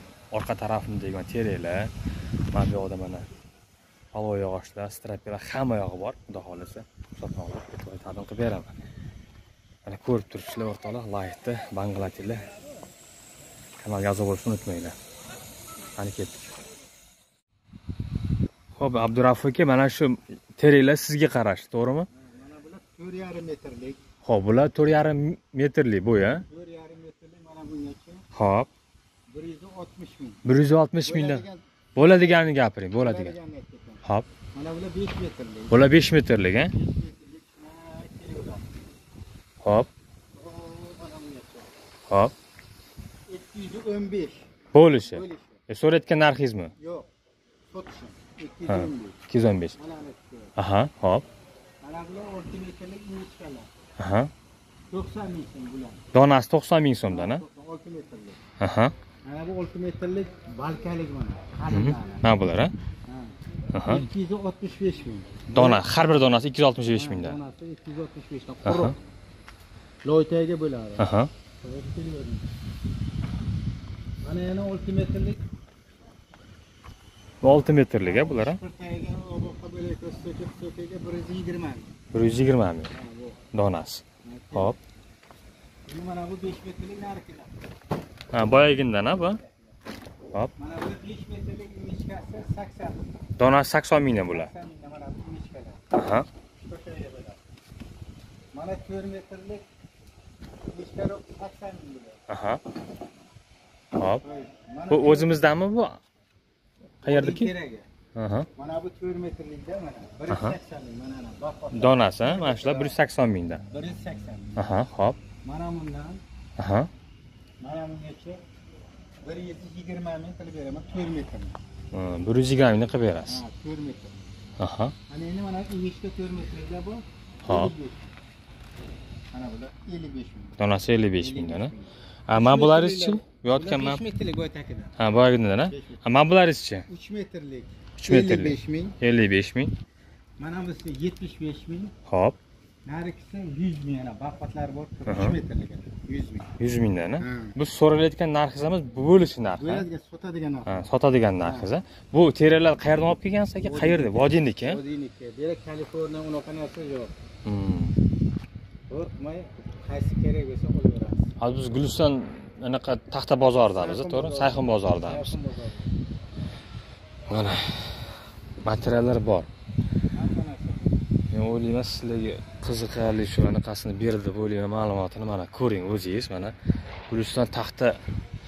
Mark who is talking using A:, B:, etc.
A: orqa tarafimdagi mana teraklar mana bu yoqda mana palov yog'ochlar strapelar hamma yog'i bor. Xudo xohlasa ruxsatnoma olib taqdim qilib beraman. Mana ko'rib turibsizlar o'rtoqlar laykni banglatinglar kanalga a'zo bo'lishni unutmanglar. Qani ketdik. Ho'p abdurauf aka mana shu teraklar sizga qarashli to'g'rimi?
B: To'rt yarim metrlik,
A: ho'p bular to'rt yarim metrli bu ya.
B: To'rt yarim metrlik mana bungacha
A: ho'p
B: bir yuz oltmish ming.
A: bir yuz oltmish mingdan.
B: Bo'ladigan-
A: bo'ladiganini gapiring bo'ladigan. Ho'p
B: Mana bular besh metrlik.
A: bular besh metrlik a
B: metrlik,
A: ho'p ho'p
B: ikki yuz o'n besh.
A: bo'lishi. E, so'rayotgan narxingizmi?
B: Yo'q, sotishi. ikki yuz o'n besh.
A: ikki yuz o'n besh. Aha ho'p aha
B: to'qson ming so'm bular.
A: donasi to'qson ming so'mdan a
B: olti metrlik.
A: aha
B: Mana bu olti metrlik balkalik mana.
A: Mhm. Mana bular a
B: Ha.
A: aha
B: ikki yuz oltmish besh ming.
A: dona har bir donasi ikki yuz oltmish besh mingdan
B: Donasi 265 dan
A: Aha.
B: quruq. Loytaga bo'ladi.
A: aha
B: Mana yana 6 metrlik
A: olti metrlik a bular a
B: qirtaga oboqqa bo'lak 120 ming.
A: bir yuz yigirma ming donasi. Ho'p.
B: Mana bu 5 metrlik narikilar.
A: ha boyagindan a bu? Ho'p.
B: Mana bu 5 metrlik ingichkasi 80 ming.
A: donasi sakson mingdan bular.
B: Mana bu
A: aha.
B: Mana 4 metrlik ingichkari 80 ming bular
A: aha. Ho'p. Bu o'zimizdanmi bu? Aha
B: Mana bu 4 metrlikda mana
A: Aha.
B: 180 ming mana ana baqqa.
A: donasi mana shular bir yuz sakson mingdan
B: 180 ming.
A: aha ho'p
B: Mana bundan
A: aha
B: mana bungacha 120 ming qilib beraman 4 metr.
A: Ha, bir yuz yigirma mingdan qilib berasiz
B: Ha, 4 metr.
A: aha
B: Mana endi mana ingichka 4 metrlikda bu.
A: Hop.
B: 55. Mana bular 55 ming.
A: donasi ellik besh mingdan a? mana bularingizchi bu yotgan
B: Bular
A: man
B: 5 metrlik boya takida.
A: ha boyagidan a mana bularingizchi
B: 3 metrlik.
A: 3 metrlik.
B: 55 ming.
A: ellik besh ming
B: Mana bunisi 75 ming.
A: ho'p
B: Narikisi 100 ming ana baqvatlar bor. 3 metrlik. 100 ming.
A: yuz mingdan bu so'ralayotgan narximiz bu bo'lishi narxi
B: sotadigan narx.
A: ha sotadigan narxiz bu teralar qayerdan olib kelgansiz aka qayerda vodiyniki a?
B: Odiniki. Bera Kaliforniya unaqa narsa yo'q.
A: Hmm.
B: Qo'rqmay, qaysi kerak bo'lsa olaverasiz.
A: hozir biz guliston anaqa taxta bozoridamiz
B: Sayxun
A: to'g'ri
B: bozori.
A: sayxun bozoridamiz mana materiallar bor. Men o'ylayman sizlarga qiziqarli shu anaqasini berdi deb o'ylayman ma'lumotini mana ko'ring o'zingiz mana guliston taxta